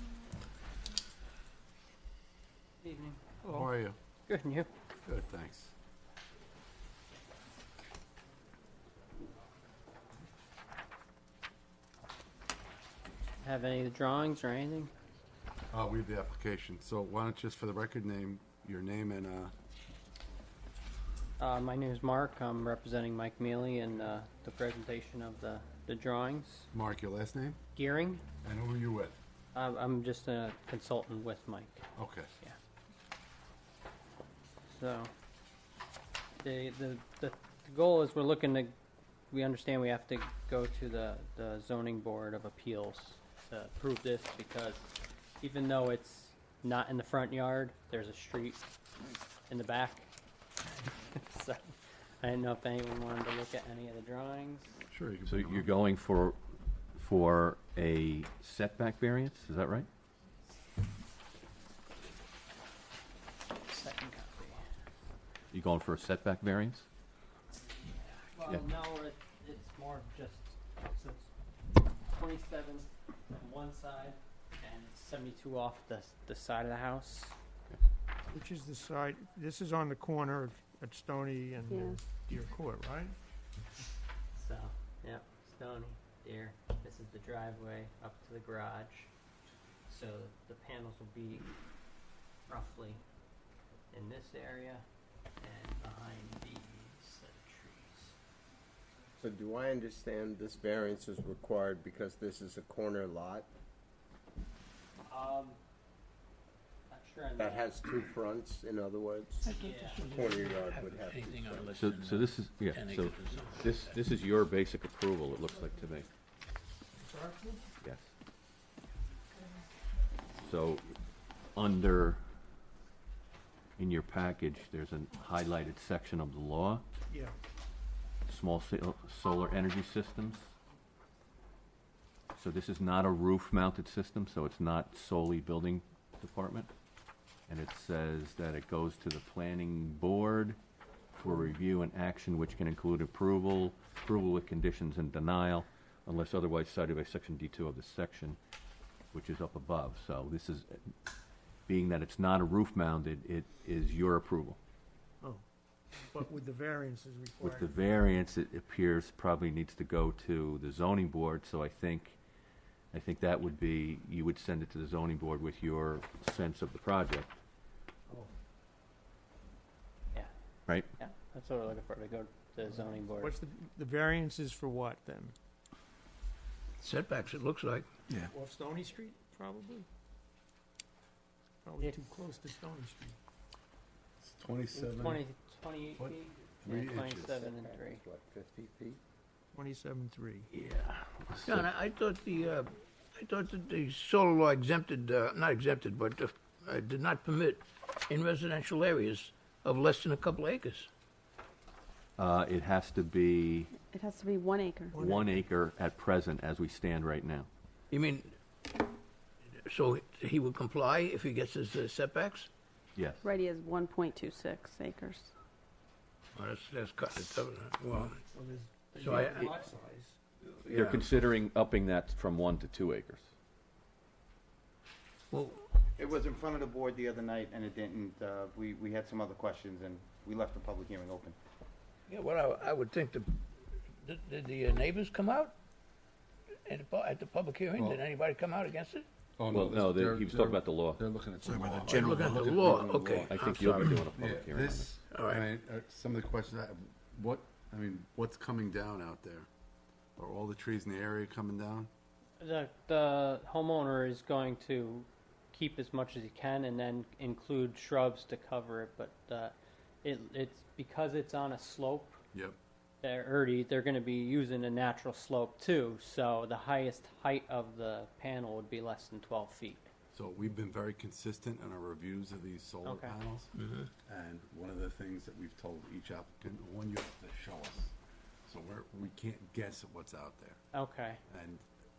Evening. How are you? Good, and you? Good, thanks. Have any of the drawings or anything? Uh, We have the application, so why don't you just for the record name, your name and, uh, Uh, my name is Mark. I'm representing Mike Mealy in uh, the presentation of the, the drawings. Mark, your last name, Gearing. and who are you with? I'm, I'm just a consultant with Mike. Okay. So the, the the the goal is we're looking to we understand we have to go to the the zoning board of appeals to approve this because even though it's not in the front yard, there's a street in the back. so I didn't know if anyone wanted to look at any of the drawings. Sure. you can So bring it you're on. going for, for a setback variance, is that right? Second copy. You're going for a setback variance? Well, Yeah. no, it, it's more just so it's 27 on one side and 72 off the the side of the house. Which is the side, this is on the corner of- at Stony and Deer Court, right? So, yeah, stony, deer. This is the driveway up to the garage. So the panels will be roughly in this area and behind these set of trees. So do I understand this variance is required because this is a corner lot Um, not sure on that that. has two fronts, in other words? yeah. Corner yard would have two Anything on So, listed, so this is, yeah, and it so goes on. this, this is your basic approval, it looks like to me, yes. So, under, in your package, there's a highlighted section of the law, Yeah. small sa- solar energy systems. So this is not a roof-mounted system, so it's not solely building department. And it says that it goes to the planning board for review and action, which can include approval, approval with conditions and denial, unless otherwise cited by section D two of the section, which is up above. So this is, being that it's not a roof-mounted, it is your approval. Oh, but with the variance is With required. the variance, it appears probably needs to go to the zoning board, so I think, I think that would be, you would send it to the zoning board with your sense of the project, yeah, right? yeah. That's what we're looking for to go to the zoning board. What's the, the variance is for what then? Setbacks, it looks like. Off Stony Street, probably? Probably Yes. too close to Stony Street. It's 27, 20, 28 What? feet? Three Yeah, inches. 27 and 3. What, fifty feet? Twenty-seven, three. John, I I thought the, uh, I thought that the solar law exempted, uh, not exempted, but uh, uh, did not permit in residential areas of less than a couple acres. Uh, it has to be It has to be one acre. one acre at present as we stand right now. You mean, so he would comply if he gets his uh, setbacks? Yes. Right, he has 1.26 acres. Well, that's, that's cutting it, uh, well, Well, there's- there's So I- not lot size. They're yeah. considering upping that from one to two acres. well, It was in front of the board the other night, and it didn't, uh, we, we had some other questions, and we left the public hearing open. Yeah, well, I, I would think the, did, did the uh, neighbors come out? At the, pu- at the public hearing, did anybody come out against it? Oh, oh, Well, this- no, they- they're- he was they're- talking about the law. They're looking at the law. General They're law. looking at Law, reading the okay. I I'm think you'll be sorry. doing a Yeah, public hearing on this, this. All right. I mean, uh, some of the questions, I what, I mean, what's coming down out there? Are all the trees in the area coming down? The, the homeowner is going to keep as much as he can and then include shrubs to cover it, but, uh, it, it's, because it's on a slope, Yep. they're already, they're gonna be using a natural slope too, so the highest height of the panel would be less than twelve feet. So we've been very consistent in our reviews of these solar Okay. panels. And one of the things that we've told each applicant, one, you have to show us. So we're, we can't guess at what's out there. Okay, And